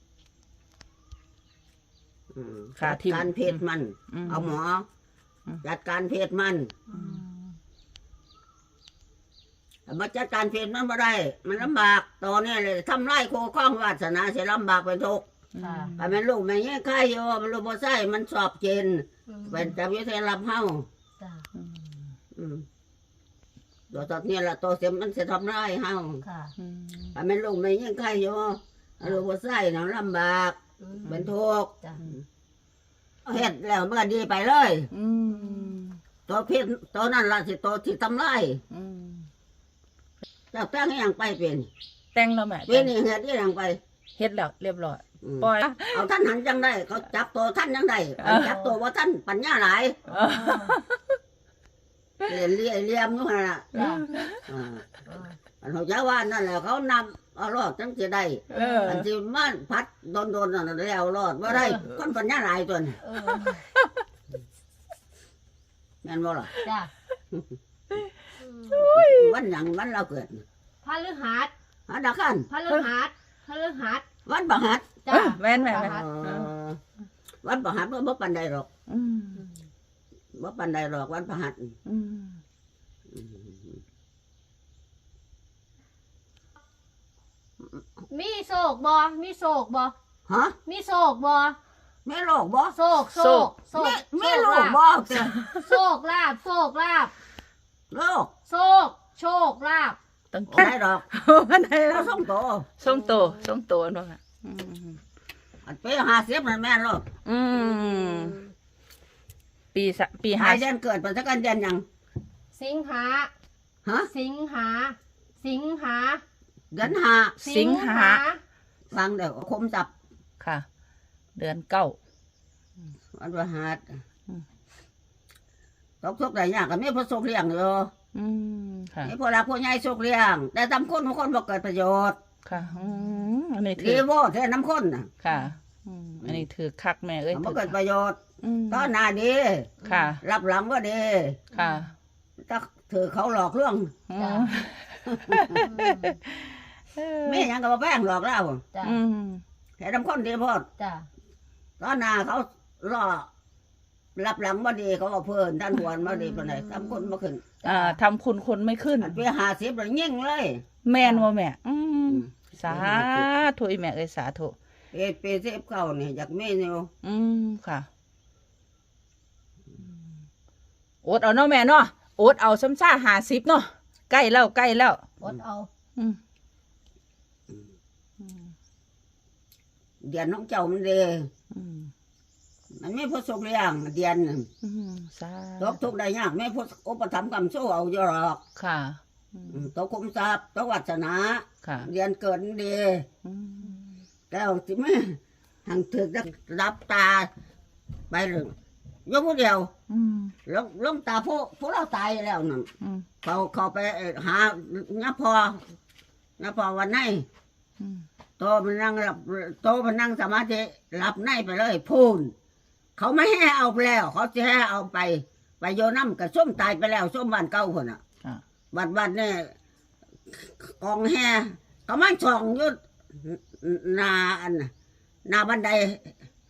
อืมขาจัดทิ่มการเผ็ดมันมเอาหมออม จัดการเผ็ดมันอืมมาจัดการเผ็ดมันบ่ได้ มันลำบากตอนนี้เลยทำไรโคข้องวาสนาสิลำบากเป็นทุกข์ค่ะถ้าแม่นลูกแม่ยังไข่โยมันลูกบ่ใส่มันสอบเจนอืมเป็นจับอยุทธรับเฮาจ้าอืมอืมตัวตอนนี้ละตัวเสียมันจะทำร้ายเฮา ค่ะ อืม ถ้าแม่นลูกแม่ยังไข่โยลูกบ่ใส่น่ะลำบาก อืมเป็นทุกข์จ้าเฮ็ดแล้วมันก็ดีไปเลย อืมตัวเพิษตัวนั้นล่ะสิตัวที่ทำร้ายอืมเจ้าแป้งให้หยังไปเป็นแต่งแล้วแม่เป็นนี่เฮ็ดอีหยังไป เฮ็ดแล้วเรียบร้อยอืมปล่อย เอาท่านหันจังได้เขาจับตัวท่านจังได้เออ จับตัวว่าท่านปัญญาหลายเออเรียนเรียนเรียมอยู่หั่นน่ะจ้าอ่าอ่า อันเขาจะว่านั่นแหละเขานำ เอารอดจังจะได้เอออันที่มันพัดโดนโดนๆนั่นแล้วรอดว่าได้คนปัญญาหลายตัวนี่เออแม่นบ่ล่ะจ้าวันหยังวันเราเกิดพฤหัสอันดักขันพฤหัสพฤหัสวันประหัสจ้าเออแม่นแม่นแม่นเออวันประหัสว่าบ่ปันใดหรอกอืมบ่ปันใดหรอกวันประหัสอืม มีโศกบ่มีโศกบ่ฮะมีโศกบ่แม่โลกบ่โศกโศกโศแม่กแม่โลกบ่เจ้าโศกลาบโศกลาบโลกโศกโชคลาบต้องบ่ได้ดอกวันไหนเราส่งโตส่งโตส่งโตเนาะค่ะอืมอันไปหาเสียบนั่นแม่นโลกอืมปีสะปีหาห้ายเดือนเกิดปัจจุบันเดือนหยังสิงหาฮะสิงหา สิงหา เดือนห้าสิงหาฟังเดี๋ยวคมจับค่ะ เดือนเก้าวันประหัสอืมตกทุกข์ได้ยากก็มีพระสุขเลี้ยงอยู่อืมค่ะมีพวกเราผู้ใหญ่สุขเลี้ยง แต่ทำคนทุกคนบ่เกิดประโยชน์ ค่ะอืมอันนี้ถืดีอโวแท้น้ำคนน่ะค่ะอืมอันนี้ถือคักแม่เอ้ยมันถือเกิดประโยชน์อืม ตอนหน้าดีค่ะ รับหลังก็ดีค่ะถ้าถือเขาหลอกลวง อืจ้ะม ไม่หยังก็บ่แป้งหลอกเราจ้ะอืมแค่ทำคนดีพอดจ้ะตอนหน้าเขาล่อรับหลังบ่ดีเขาเอาเพิ่นท่านหวนบ่ดีปานใดทำคนบ่ขึ้นอ่าทำคุณคนไม่ขึ้น อันไป50แล้วยิ่งเลย แม่นว่าแม่ อืมอืมสาธุอีแม่เอ้ยสาธุเอเปเซฟเก่านี่อยากมีอยู่อืมค่ะอืมโอดเอาเนาะแม่เนาะโอดเอาซ้ำซ่าหาสิบเนาะใกล้แล้วใกล้แล้วอดเอา อืมอืม เดียนน้องเจ้ามันเดอืมมันไม่พอสุกเลี้ยงเดียนน่ะอืมสาตกทุกข์ได้ยากไม่พออุปถัมภ์กำสู้เอาอยู่หรอกค่ะอือืมมตกคุมทรัพย์ตกวัสนาค่ะเรียนเกิดดีอืมแล้วสิแม่หังถึกจะรับตา ไปเลยยกผู้เดียวอืมลงลงตาผู้ผู้เราตายแล้วนั่น อืมเขาเขาไปหาน้าพอน้าพอวันไหนอืม โตมันนั่งหลับโตมันนั่งสมาธิหลับในไปเลยพูนเขาไม่ให้เอาไปแล้ว เขาจะให้เอาไป ไปโยน้ำกับส้มตายไปแล้วส้มบ้านเก่าคนอะอะบัดบัดเนี่ยกองแห่เขามันส่องอยุดนาอันน่ะหนาบันได